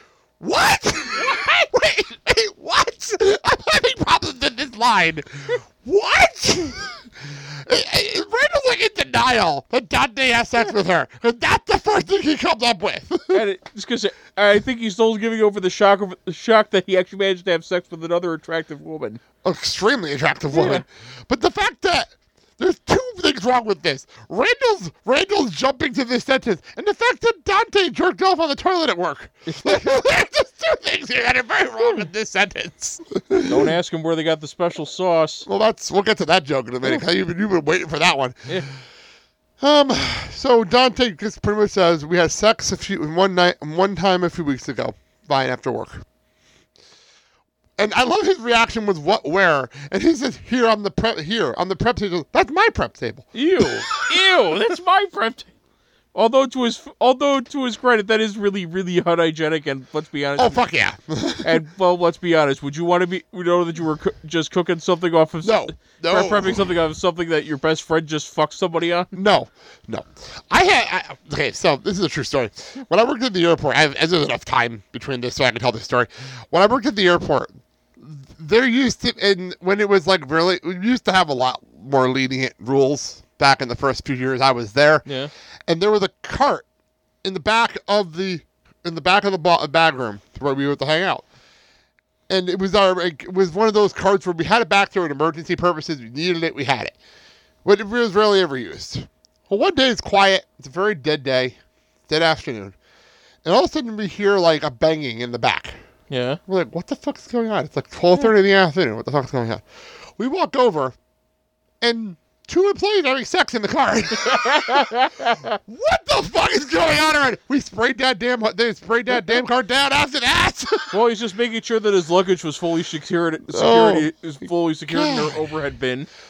What? wait, wait, what? I'm having line. What? Randal's like in denial that Dante has sex with her. her. 'cause That's the first thing he comes up with. and it, just because uh, I think he's still giving over the shock of the shock that he actually managed to have sex with another attractive woman. extremely attractive woman. But the fact that there's two things wrong with this. Randal's Randal's jumping to this sentence, and the fact that Dante jerked off on the toilet at work. Like, there's things here that are very wrong with this sentence. Don't ask him where they got the special sauce. Well, that's we'll get to that joke in a minute. You've been, you've been waiting for that one. Yeah. Um, so Dante just pretty much says we had sex a few one night, one time a few weeks ago, fine after work. And I love his reaction was what where, and he says here on the prep here on the prep table. That's my prep table. Ew, ew, that's my prep. t- Although to his although to his credit, that is really really unhygienic. And let's be honest. Oh fuck yeah! And well, let's be honest. Would you want to be you know that you were coo- just cooking something off of No, no. prepping something off of something that your best friend just fucked somebody on? No, no. I had I, okay. So this is a true story. When I worked at the airport, I have there's enough time between this so I can tell this story. When I worked at the airport, there used to and when it was like really, we used to have a lot more lenient rules back in the first few years I was there. Yeah. And there was a cart in the back of the in the back of the ba- bag room where we were to hang out. And it was our it was one of those carts where we had it back there in emergency purposes. We needed it, we had it. But it was rarely ever used. Well, one day it's quiet. It's a very dead day, dead afternoon, and all of a sudden we hear like a banging in the back. Yeah. We're like, "What the fuck's going on?" It's like twelve thirty in the afternoon. What the fuck's going on? We walk over, and two employees having sex in the car. what the fuck is going on? Around? We sprayed that damn. They sprayed that damn car down after that. Well, he's just making sure that his luggage was fully secured. Oh, Security is fully secured in God. their overhead bin.